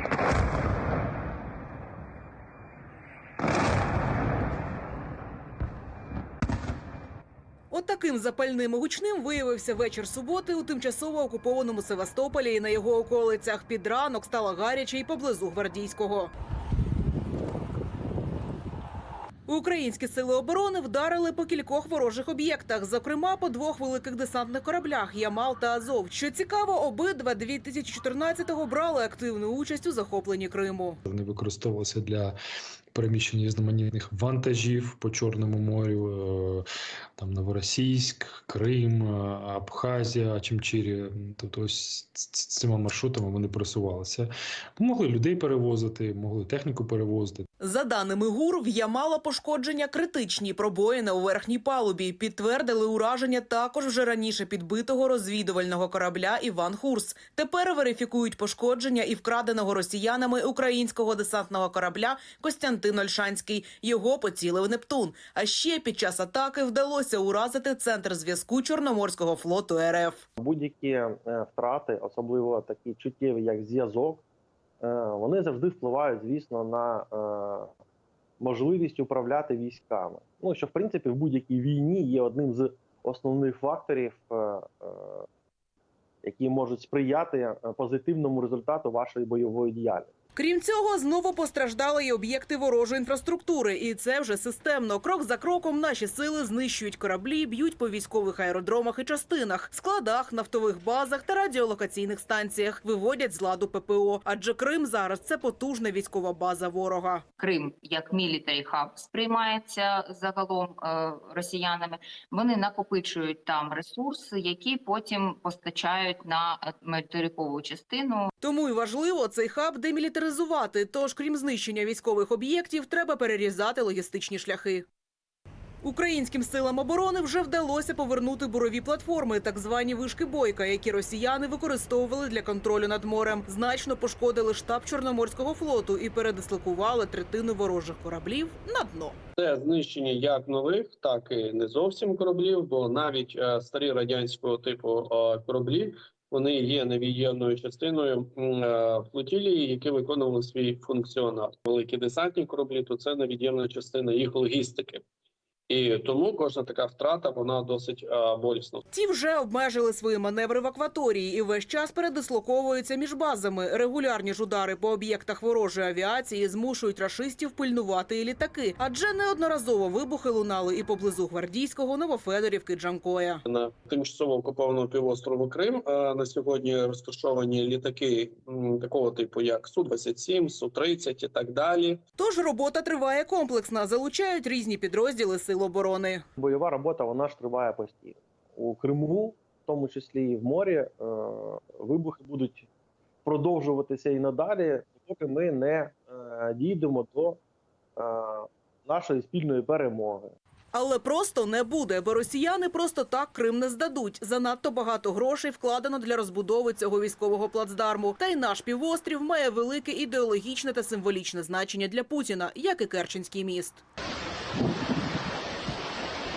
Таким запальним і гучним виявився вечір суботи у тимчасово окупованому Севастополі і на його околицях. Під ранок стало гаряче і поблизу Гвардійського. Українські сили оборони вдарили по кількох ворожих об'єктах, зокрема по двох великих десантних кораблях Ямал та Азов. Що цікаво, обидва 2014-го брали активну участь у захопленні Криму. Вони використовувалися для переміщення різноманітних вантажів по Чорному морю, е, там Новоросійськ, Крим, е, Абхазія, Чимчирі. Тобто ось ц- цими маршрутами вони пересувалися. Могли людей перевозити, могли техніку перевозити. За даними ГУР, в Ямала пошкодження критичні пробоїни у верхній палубі. Підтвердили ураження також вже раніше підбитого розвідувального корабля Іван Хурс. Тепер верифікують пошкодження і вкраденого росіянами українського десантного корабля Костянтин Ольшанський. Його поцілив Нептун. А ще під час атаки вдалося уразити центр зв'язку Чорноморського флоту РФ. Будь-які е, втрати, особливо такі чуттєві, як зв'язок, вони завжди впливають, звісно, на е, можливість управляти військами. Ну що в принципі в будь-якій війні є одним з основних факторів, е, е, які можуть сприяти е, позитивному результату вашої бойової діяльності. Крім цього, знову постраждали й об'єкти ворожої інфраструктури, і це вже системно. Крок за кроком наші сили знищують кораблі, б'ють по військових аеродромах і частинах, складах, нафтових базах та радіолокаційних станціях. Виводять з ладу ППО. Адже Крим зараз це потужна військова база ворога. Крим як мілітарі хаб сприймається загалом е, росіянами. Вони накопичують там ресурси, які потім постачають на е, материкову частину. Тому й важливо цей хаб демілітаризувати. Тож, крім знищення військових об'єктів, треба перерізати логістичні шляхи. Українським силам оборони вже вдалося повернути бурові платформи, так звані вишки бойка, які росіяни використовували для контролю над морем. Значно пошкодили штаб Чорноморського флоту і передислокували третину ворожих кораблів на дно. Це знищення як нових, так і не зовсім кораблів, бо навіть е, старі радянського типу е, кораблі вони є невід'ємною частиною е, флотілії, які виконували свій функціонал. Великі десантні кораблі то це невід'ємна частина їх логістики. І тому кожна така втрата вона досить е, болісна. Ті вже обмежили свої маневри в акваторії і весь час передислоковуються між базами. Регулярні ж удари по об'єктах ворожої авіації змушують рашистів пильнувати і літаки, адже неодноразово вибухи лунали і поблизу гвардійського Новофедорівки Джанкоя. На тимчасово окупованому півострову Крим е, на сьогодні розташовані літаки такого типу, як су 27 су 30 і так далі. Тож робота триває комплексна. Залучають різні підрозділи сил оборони. Бойова робота вона ж триває постійно у Криму, в тому числі і в морі. е, Вибухи будуть продовжуватися і надалі, поки ми не е, дійдемо до е, нашої спільної перемоги. Але просто не буде, бо росіяни просто так Крим не здадуть. Занадто багато грошей вкладено для розбудови цього військового плацдарму. Та й наш півострів має велике ідеологічне та символічне значення для Путіна, як і Керченський міст.